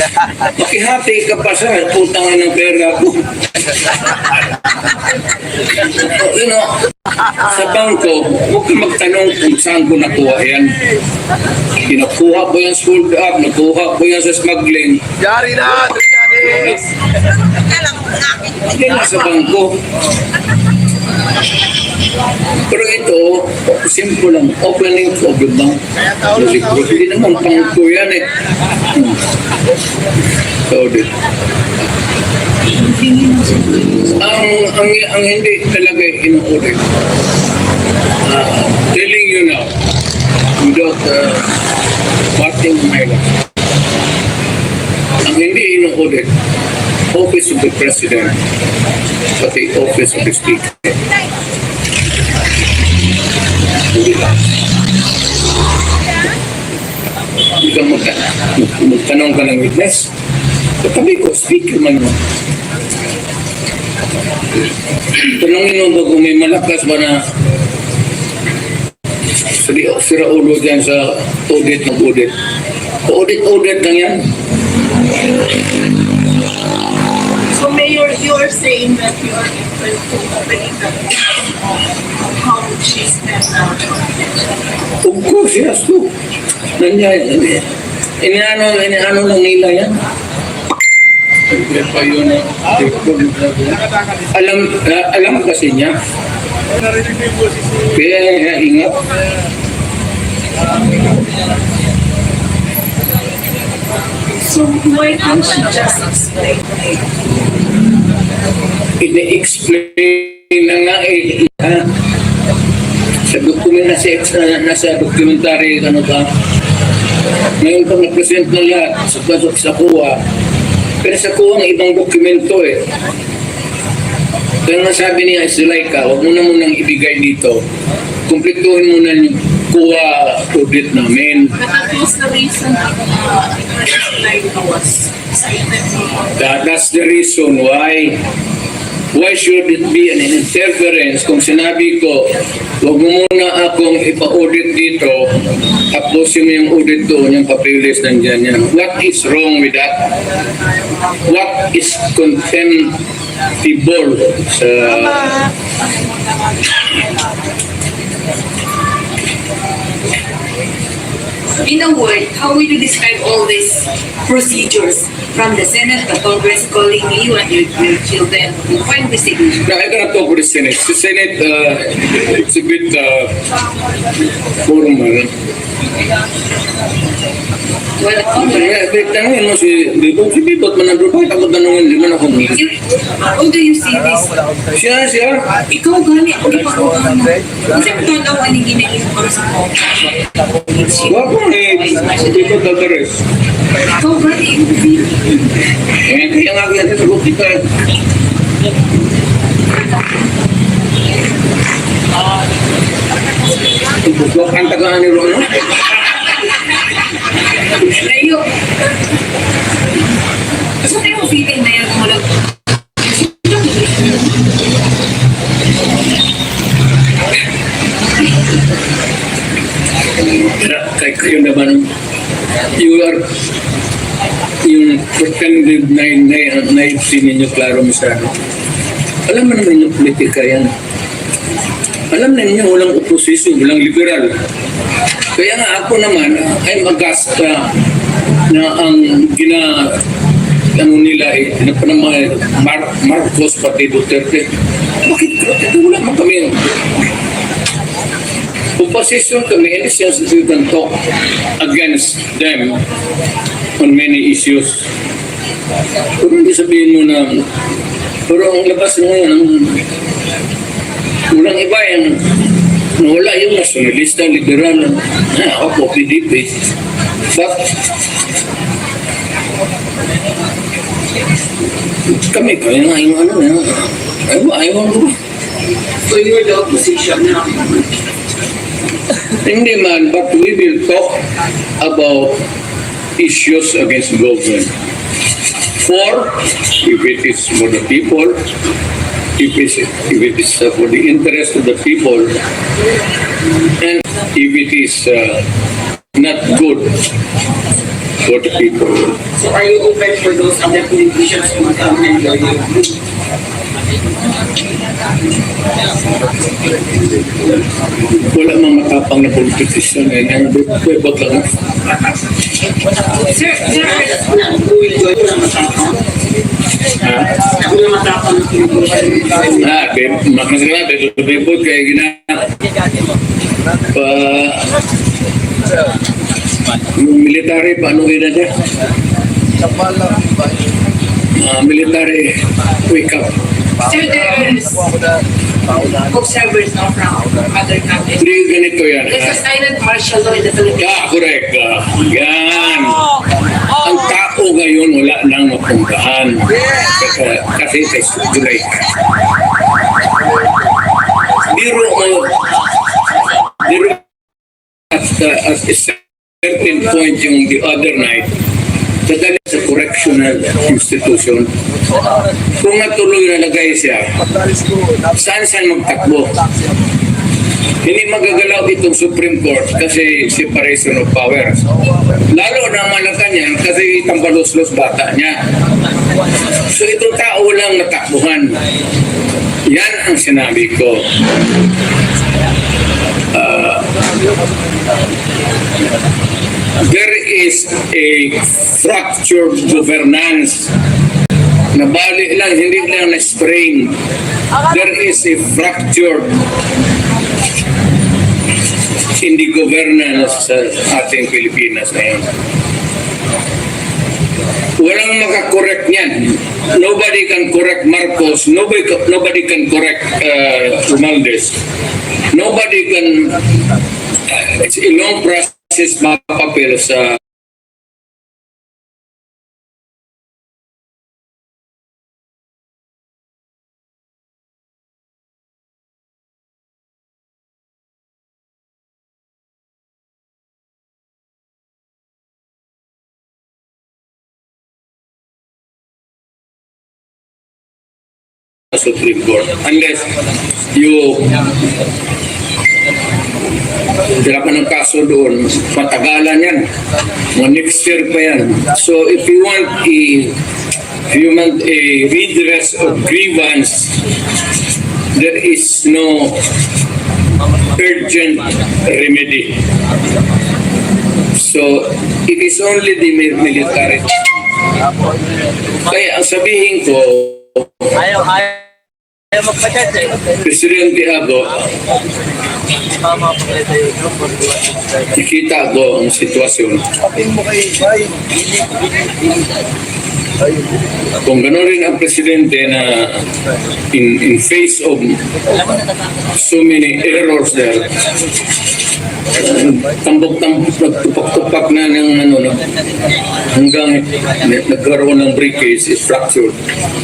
Makihati ka pa sa utang ng pera ko. you know, Sa bangko, huwag ka magtanong kung saan ko nakuha yan. Kinukuha ko yan sa hold up, nakuha ko yan sa smuggling. Yari na! Yari! Hindi na sa bangko. Pero ito, simple lang. Opening of the bank. Hindi naman bangko yan eh. So, di- ang, ang, ang hindi talaga ino-audit. Uh, telling you now, without uh, parting my life. Ang hindi ino-audit, Office of the President, pati Office of the Speaker. Hindi lang. Hindi ka magta magtanong ka ng witness. Katabi ko, speaker man mo. Tanongin mo ba kung may malakas ba na sira, sira ulo dyan sa audit ng audit. Audit-audit lang yan. So Mayor, you are saying that you are able to the how she spent out. Of course, yes, to. Nandiyan, inaano, inaano lang nila yan. Alam, ah, alam kasi niya. Kaya ingat. So why can't she just explain? Ine-explain na nga eh. Sa dokumen na sa, na, nasa documentary, ano ba? Ngayon pag na-present na lahat sa pasok sa kuha, pero sa kuha ang ibang dokumento eh. Kaya nga sabi niya, Zulaika, huwag mo na munang ibigay dito. Kumpletuhin mo na yung kuha audit namin. That was the reason uh, to us sa. That, that's the reason why why should it be an interference? Kung sinabi ko wag mo muna akong ipa-audit dito tapusin mo yung audit doon yung papilis nandyan yan what is wrong with that? What is contemptible sa In a word, how will you describe all these procedures from the Senate, the Congress calling you and your, your children to file resignation? Now, I cannot talk with the Senate. The Senate, uh, it's a bit uh, formal. Well, Congress, Kaya, tanongin mo si Bibot. Si Bibot man. Bakit ako tanongin? Di man ako humingi. you, how do you see this? Siya, siya. Ikaw gani, ako ipagawa mo. Kasi ito daw ang ginahin ko sa Congress. Mo eh. Gani, yung Eh, kaya nga kaya sa kita. Wag ang tagaan ni Rono. Layo. Sa tayo feeling na yan mo kayo naman, you are yung pretended na na naib si ninyo Claro Misano. Alam mo naman yung politika yan. Alam na ninyo walang oposisyon, walang liberal. Kaya nga ako naman ay magasta na ang gina ano nila eh, na pa ng mga Mar Marcos pati Duterte. Bakit? Bakit wala man kami opposition in the we can talk against them on many issues. Pero hindi sabihin mo na, pero ang labas mo ang walang iba yan. Nawala yung nationalista, liberal. Ah, ako, PDP. But, kami, nga yung ano, yan. Ayaw, ayaw ko. So you're the opposition now. Hindi man, but we will talk about issues against government. For, if it is for the people, if it is, if it is for the interest of the people, and if it is uh, not good for the people. So are you open for those other politicians to come and join you? Wala mang matapang na politician eh. Ang bebot lang. Sir, sir, Na, uwi ko na matapang. Ako na matapang na kinukuha. Ah, be, masasabi, bebot, bebot kaya gina. Pa, yung military, paano gina niya? Ah, military, wake up. Sir, there is observers now from other countries. Hindi ganito yan. There's a silent martial law in the Philippines. Yeah, correct. ah. yan. Ang tao ngayon wala nang mapuntahan. Kasi, kasi sa July. Biro mo, biro at, uh, at a certain point yung the other night, sa correctional institution, kung natuloy na lagay siya, saan saan magtakbo? Hindi magagalaw itong Supreme Court kasi separation of powers. Lalo na Malacanang kasi tambalos-los bata niya. So itong tao lang natakbuhan. Yan ang sinabi ko. There is a fractured governance na bali lang, hindi lang na-sprain. There is a fractured in the governance sa ating Pilipinas ngayon. Walang makakorek niyan. Nobody can correct Marcos. Nobody, nobody can correct uh, Romualdez. Nobody can... uh, it's a long process mapapapil sa Supreme Court unless you Tira ka ng kaso doon, matagalan yan. Mga next year pa yan. So if you want a, if you want a redress of grievance, there is no urgent remedy. So it is only the mi- military. Kaya ang sabihin ko, Ayaw, ayaw. Presidente Ago, Mama ko kayo tayo. nakita ko ang sitwasyon. Kung gano'n rin ang presidente na in, in face of so many errors there, tambok-tambok, nagtupak-tupak na ng ano, na, hanggang nagkaroon ng breakage, is fractured